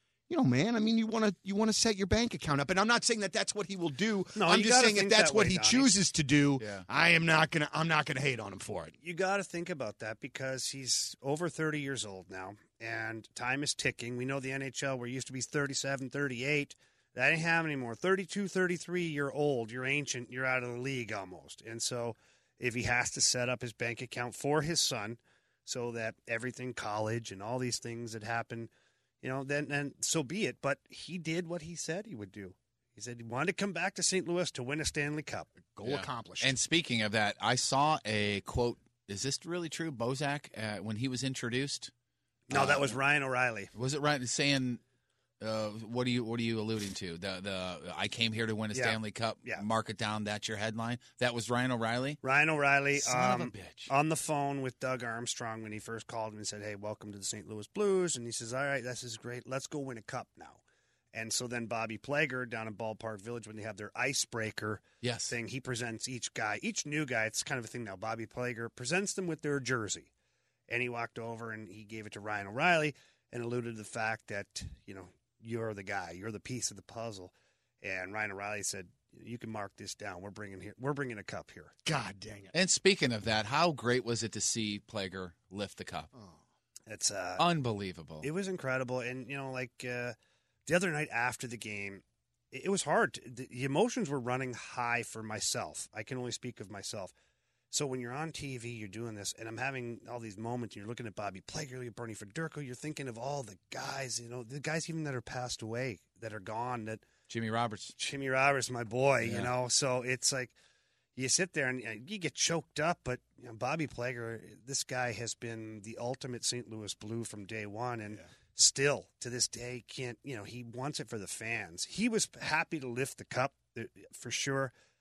You know, man. I mean, you want to you want to set your bank account up, and I'm not saying that that's what he will do. No, I'm just saying if that's that what way, he Donny. chooses to do, Yeah. I am not gonna I'm not gonna hate on him for it. you got to think about that because he's over 30 years old now and time is ticking. We know the NHL where used to be 37, 38. That ain't happening anymore. 32, 33, you're old, you're ancient, you're out of the league almost. And so if he has to set up his bank account for his son so that everything college and all these things that happen, you know, then then so be it. But he did what he said he would do. He said he wanted to come back to St. Louis to win a Stanley Cup. Goal Yeah. accomplished. And speaking of that, I saw a quote. Is this really true? Bozak, uh, when he was introduced, No, Uh, that was Ryan O'Reilly. was it right saying? Uh, what are you What are you alluding to? The the I came here to win a Yeah. Stanley Cup. Yeah. Mark it down. That's your headline. That was Ryan O'Reilly. Ryan O'Reilly Son of a um, on the phone with Doug Armstrong when he first called him and said, "Hey, welcome to the St. Louis Blues." And he says, "All right, this is great. Let's go win a cup now." And so then Bobby Plager down in Ballpark Village when they have their icebreaker Yes. thing, he presents each guy, each new guy. It's kind of a thing now. Bobby Plager presents them with their jersey, and he walked over and he gave it to Ryan O'Reilly and alluded to the fact that you know you're the guy, you're the piece of the puzzle. And Ryan O'Reilly said, "You can mark this down. We're bringing here. We're bringing a cup here." God dang it. And speaking of that, how great was it to see Plager lift the cup? It's uh, Unbelievable. It was incredible, and you know, like uh, the other night after the game, it, it was hard. The, the emotions were running high for myself. I can only speak of myself. So when you're on TV, you're doing this, and I'm having all these moments. And you're looking at Bobby Plager, you're Bernie Federko. You're thinking of all the guys, you know, the guys even that are passed away, that are gone. That Jimmy Roberts. Jimmy Roberts, my boy, Yeah. you know. So it's like you sit there and you get choked up, but you know, Bobby Plager, this guy has been the ultimate St. Louis Blue from day one, and still to this day can't. You know, he wants it for the fans. He was happy to lift the cup uh, for sure.